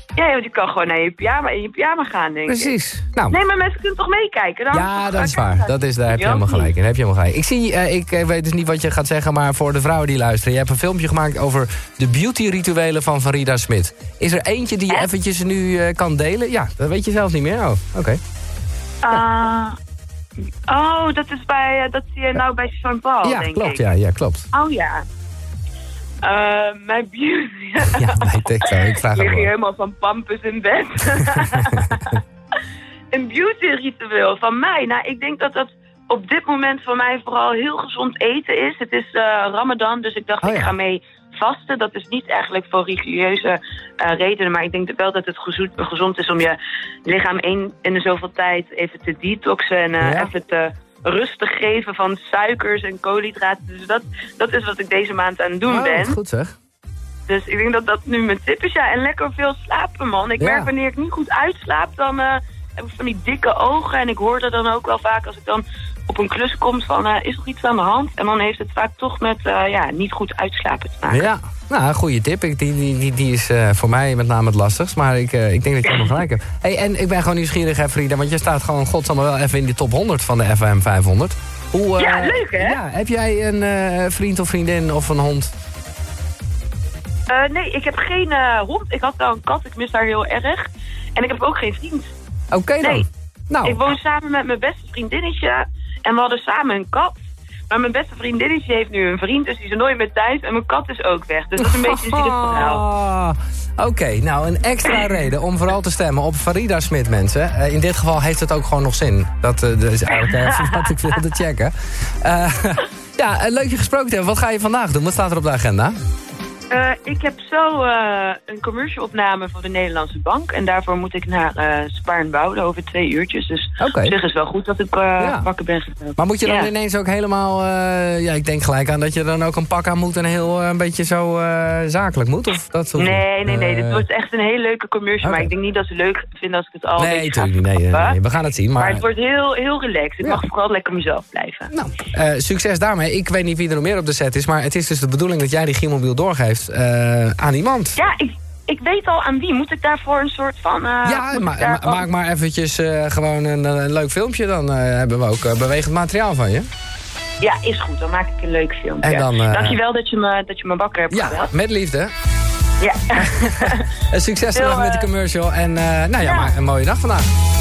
want je kan gewoon naar je pyjama, in je pyjama gaan, denk ik. Precies. Nou, Nee, maar mensen kunnen toch meekijken? Dan Ja, dat is waar. Dat is, daar heb je Ja, helemaal niet. gelijk in. Heb je helemaal gelijk. Ik, zie, eh, ik eh, weet dus niet wat je gaat zeggen, maar voor de vrouwen die luisteren. Je hebt een filmpje gemaakt over de beauty-rituelen van Farida Smit. Is er eentje die je Hè? eventjes nu eh, kan delen? Ja, dat weet je zelf niet meer. Oh, oké. Eh, oh, dat is bij, eh, dat zie je nou bij Jean Paul, ja, denk klopt. ik. Ja, ja, klopt. Oh ja. Eh, mijn beauty. Ja, mijn tekst. Ik vraag lig ook hier wel. helemaal van pampus in bed. een beauty ritueel van mij. Nou, ik denk dat dat op dit moment voor mij vooral heel gezond eten is. Het is eh, Ramadan, dus ik dacht Oh, ik ja. ga mee vasten. Dat is niet eigenlijk voor religieuze eh, redenen, maar ik denk wel dat het gezoet- gezond is om je lichaam één in de zoveel tijd even te detoxen en eh, Ja. even te rustig geven van suikers en koolhydraten. Dus dat, dat is wat ik deze maand aan het doen Oh, ben. wat goed zeg. Dus ik denk dat dat nu mijn tip is. Ja, en lekker veel slapen, man. Ik Ja. merk wanneer ik niet goed uitslaap, dan eh, heb ik van die dikke ogen. En ik hoor dat dan ook wel vaak als ik dan op een klus kom van... eh, is er iets aan de hand? En dan heeft het vaak toch met eh, ja, niet goed uitslapen te maken. Ja, nou, een goede tip. Ik, die, die, die, die is eh, voor mij met name het lastigst. Maar ik, eh, ik denk dat je helemaal gelijk hebt. Hey, en ik ben gewoon nieuwsgierig, hè, Frida. Want je staat gewoon godsamme wel even in de top 100 van de FM 500. Hoe, eh, Ja, leuk, hè? Ja, heb jij een eh, vriend of vriendin of een hond? Eh, nee, ik heb geen eh, hond. Ik had wel een kat. Ik mis haar heel erg. En ik heb ook geen vriend. Oké dan. Nee. Nou, Ik woon samen met mijn beste vriendinnetje. En we hadden samen een kat. Maar mijn beste vriendinnetje heeft nu een vriend, dus die is er nooit meer thuis. En mijn kat is ook weg. Dus dat is een beetje een zielig verhaal. Ah, Oké, nou een extra reden om vooral te stemmen op Farida Smit, mensen. Eh, in dit geval heeft het ook gewoon nog zin. Dat, eh, dat is eigenlijk even wat ik wilde checken. Eh, ja, eh, leuk je gesproken te hebben. Wat ga je vandaag doen? Wat staat er op de agenda? Eh, ik heb zo eh, een commercial opname van de Nederlandse Bank. En daarvoor moet ik naar eh Spaar en Wouden over twee uurtjes. Dus Oké. op zich is wel goed dat ik eh Ja. wakker ben gebleven. Maar moet je dan Ja. ineens ook helemaal... eh, ja, ik denk gelijk aan dat je dan ook een pak aan moet en heel eh, een beetje zo eh, zakelijk moet? Of dat soort Nee, nee, nee. Eh, Dit wordt echt een hele leuke commercial. Oké. Maar ik denk niet dat ze leuk vinden als ik het al een Nee, beetje ga natuurlijk niet. nee, nee, verklappen. nee, we gaan het zien. Maar het wordt heel, heel relaxed. Ik Ja. mag vooral lekker mezelf blijven. Nou, eh, succes daarmee. Ik weet niet wie er nog meer op de set is, maar het is dus de bedoeling dat jij die Giemobiel doorgeeft eh, aan iemand. Ja, ik, ik weet al aan wie. Moet ik daarvoor een soort van... eh, moet ja, ik ma- ma- daarvan- maak maar eventjes eh, gewoon een, een leuk filmpje. Dan eh, hebben we ook eh, bewegend materiaal van je. ja, is goed. Dan maak ik een leuk filmpje. En dan, eh, Dankjewel dat je, me, dat je me wakker hebt Ja, gebeld. met liefde. Ja. Eh, succes Heel, vandaag met de eh, commercial. En eh, nou ja, ja. maar een mooie dag vandaag.